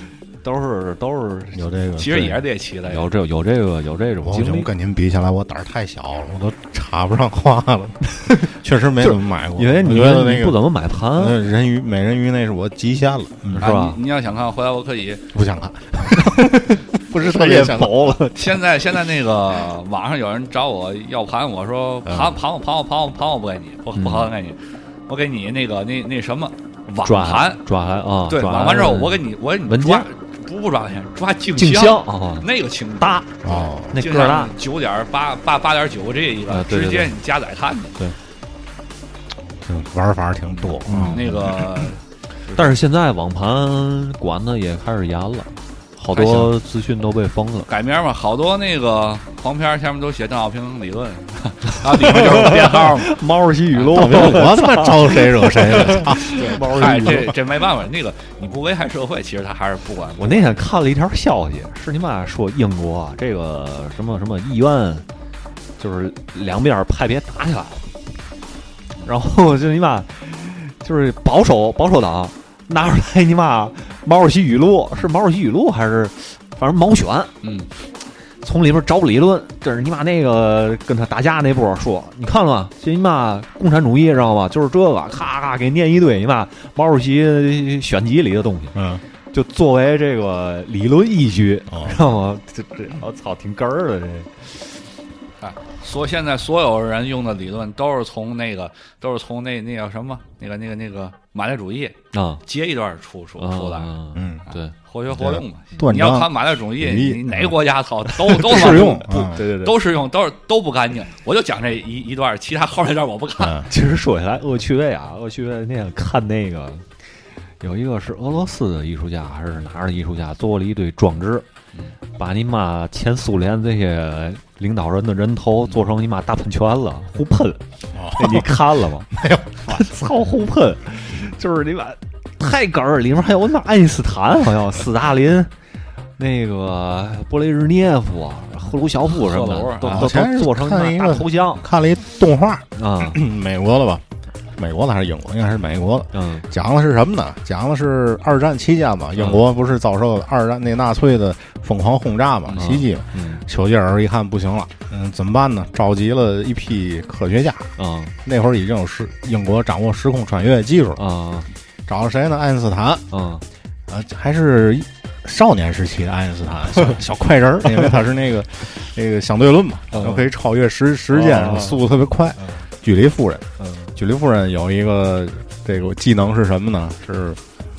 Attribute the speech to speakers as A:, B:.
A: 都是都是
B: 有这个，
C: 其实也是得期待。
A: 有这有这个有这种
B: 我
A: 经
B: 就
A: 历，
B: 跟您比起来，我胆儿太小了，我都插不上话 了。确实没怎么买过，
A: 因为你
B: 我觉得那
A: 你
B: 个嗯
A: 不怎么买盘
B: 那人鱼美人鱼那是我极限了，啊嗯是
C: 啊
B: 吧？
C: 你你要想看，回来我可以。
B: 不想看， 不是特别想看。
A: 了。
C: 现在现在那个网上有人找我要盘，我说
B: 嗯
C: 盘盘我盘我盘我盘我不给你，不不好给你，我给你那个那那什么网
A: 嗯转
C: 盘，
A: 转盘啊，
C: 对，
A: 转
C: 网
A: 盘
C: 盘之后我给你我给你
A: 文
C: 抓
A: 件
C: 不不抓文件，抓镜
A: 镜
C: 像
A: 像哦
C: 那个清
A: 搭
B: 哦，
A: 那个儿大，
C: 九点八八八点九这一个
A: 啊对对
C: 直接
A: 对
C: 你加载看的
B: 这玩法挺多，
C: 那个，
A: 嗯 但是现在网盘管的也开始严了，好
C: 还
A: 多资讯都被封了。
C: 改名嘛，好多那个黄片儿前面都写邓小平理 论，然后里面就是编号嘛。
A: 猫儿戏语录，
B: 我他妈招谁惹谁 了？操
C: 哎，这这没办法，那个你不危害社会，其实他还是不管。
A: 我那天看了一条消息，是你妈说英国啊这个什么什么议院，就是两边派别打起来了，然后就你妈就是保守保守党拿出来你妈毛主席语录，是毛主席语录还是反正毛选，
C: 嗯，
A: 从里面找理论，这是你妈那个跟他打架那波说，你看看这你妈共产主义知道吗？就是这个，咔咔给念一堆你妈毛主席选集里的东西。
B: 嗯，
A: 就作为这个理论依据，
B: 哦
A: 知道吗？这这，我操，挺哏儿的这。
C: 哎，所以现在所有人用的理论都是从那个，都是从那那叫什么，那个那个那个马列主义
A: 啊
C: 截一段出出出来，
A: 啊
B: 嗯，
A: 对，
C: 活学活用嘛。
B: 断
C: 你要
B: 章
C: 看马列主义，
B: 语义
A: 啊
C: 你哪个国家操 都都
B: 不适用
C: 不
B: 啊
A: 对对
C: 都适用，都是都不干净。我就讲这一一段，其他后面一段我不看。
B: 嗯
A: 啊 其实说起来，恶趣味啊，恶趣味那天看那个，有一个是俄罗斯的艺术家还是哪儿的艺术家做了一堆装置，把你妈前苏联这些领导人的人头做成你妈大喷泉了，互喷。那你看了 吗？没有，操，互喷，就是你妈太哏儿，里面还有我他妈爱因斯坦，好像斯大林。那个布雷日涅夫、啊赫鲁晓夫什么
C: 赫鲁啊
A: 的，都
B: 啊
A: 都
B: 我前
A: 都
B: 日
A: 做成
B: 看一
A: 大
B: 个
A: 头 像
B: 看了一动画，嗯
A: 啊，
B: 美国的吧？美国的还是英国？应该是美国的。
A: 嗯
B: 讲的是什么呢？讲的是二战期间嘛，英国不是遭受二战那纳粹的疯狂轰炸嘛，袭击嘛。
A: 嗯
B: 丘吉尔一看不行了，嗯，怎么办呢？召集了一批科学家，
A: 啊
B: 那会儿已经有时英国掌握时空穿越技术了，
A: 啊
B: 找了谁呢？爱因斯坦，
A: 啊
B: 呃，还是少年时期的爱因斯坦，小 小快人儿， 因为他是那个那个相对论嘛，
A: 嗯
B: 然后可以超越时时间
A: 哦，
B: 速度特别快。居里夫人，
A: 嗯
B: 居里夫人有一个这个技能是什么呢？是